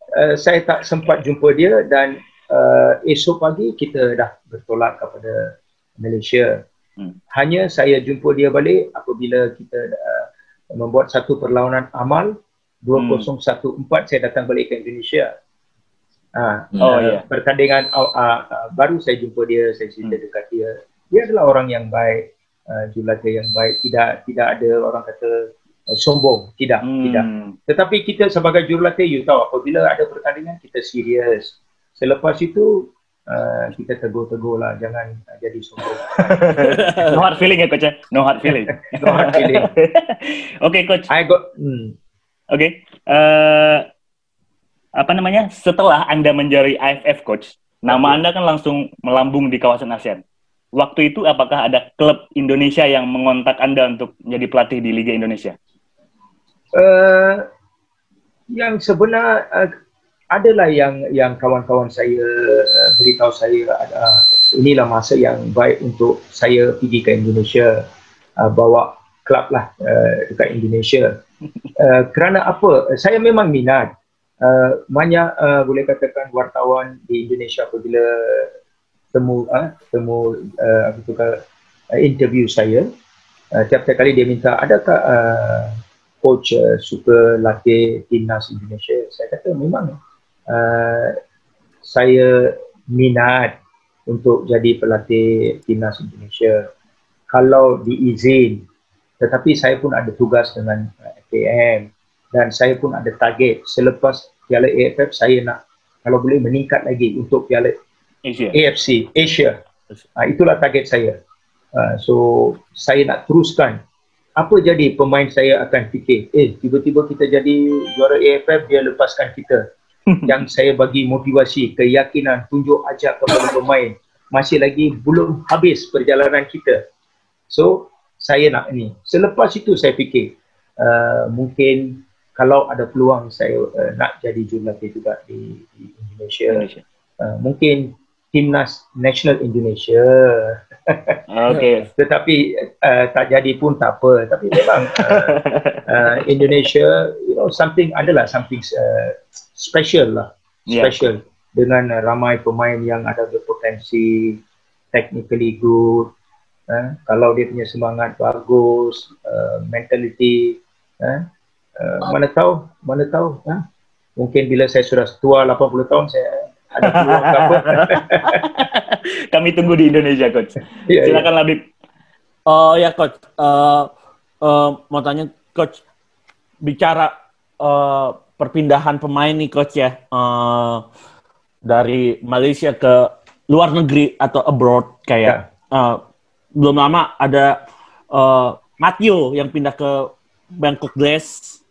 uh, saya tak sempat jumpa dia dan uh, esok pagi kita dah bertolak kepada Malaysia Hmm. hanya saya jumpa dia balik apabila kita uh, membuat satu perlawanan amal 2014 saya datang balik ke Indonesia Ah, Oh, uh, ya. pertandingan uh, uh, uh, baru saya jumpa dia, saya cerita Hmm. dekat dia. Dia adalah orang yang baik, uh, jurulatih yang baik. Tidak tidak ada orang kata uh, sombong, tidak, tidak. Hmm. Tetapi kita sebagai jurulatih, you tahu apabila ada pertandingan kita serius. Selepas itu uh, kita tegur-tegur lah jangan uh, jadi sombong no hard feeling ya coach ya? No hard feeling. no hard feeling Oke coach. I got hmm. Oke. Eh, apa namanya? Setelah Anda menjadi AFF coach, nama Anda kan langsung melambung di kawasan ASEAN. Waktu itu apakah ada klub Indonesia yang mengontak Anda untuk menjadi pelatih di Liga Indonesia? uh, yang sebenar uh, adalah yang yang kawan-kawan saya uh, beritahu saya uh, inilah masa yang baik untuk saya pergi ke Indonesia uh, bawa klub lah uh, dekat Indonesia. Uh, kerana apa? Saya memang minat. Uh, banyak uh, boleh katakan wartawan di Indonesia apabila temu uh, temu uh, apa tu uh, interview saya uh, tiap-tiap kali dia minta adakah uh, coach uh, suka latih timnas Indonesia? Saya kata memang uh, saya minat untuk jadi pelatih timnas Indonesia. Kalau diizin tetapi saya pun ada tugas dengan uh, FAM dan saya pun ada target. Selepas Piala AFF saya nak kalau boleh meningkat lagi untuk Piala Asia. AFC Asia. Uh, itulah target saya. Uh, so saya nak teruskan. Apa jadi pemain saya akan fikir? Eh tiba-tiba kita jadi juara AFF dia lepaskan kita yang saya bagi motivasi keyakinan tunjuk ajak kepada pemain. Masih lagi belum habis perjalanan kita. So saya nak ini selepas itu saya fikir uh, mungkin kalau ada peluang saya uh, nak jadi jurulatih juga di, di Indonesia, Indonesia. Uh, mungkin timnas nasional Indonesia. Oke. tetapi uh, tak jadi pun tak apa. Tapi memang uh, uh, Indonesia you know something adalah something uh, special lah Yeah. special dengan uh, ramai pemain yang ada berpotensi technically good uh, kalau dia punya semangat bagus uh, mentality uh, uh, mana tahu mana tahu uh, mungkin bila saya sudah tua 80 tahun saya ada peluang ke apa Kami tunggu di Indonesia coach. Ya, ya. Silakan Labib. Oh ya coach, Eh, eh, mau tanya coach bicara eh, perpindahan pemain nih coach ya Eh, dari Malaysia ke luar negeri atau abroad kayak eh, belum lama ada eh, Matthew yang pindah ke Bangkok Glass,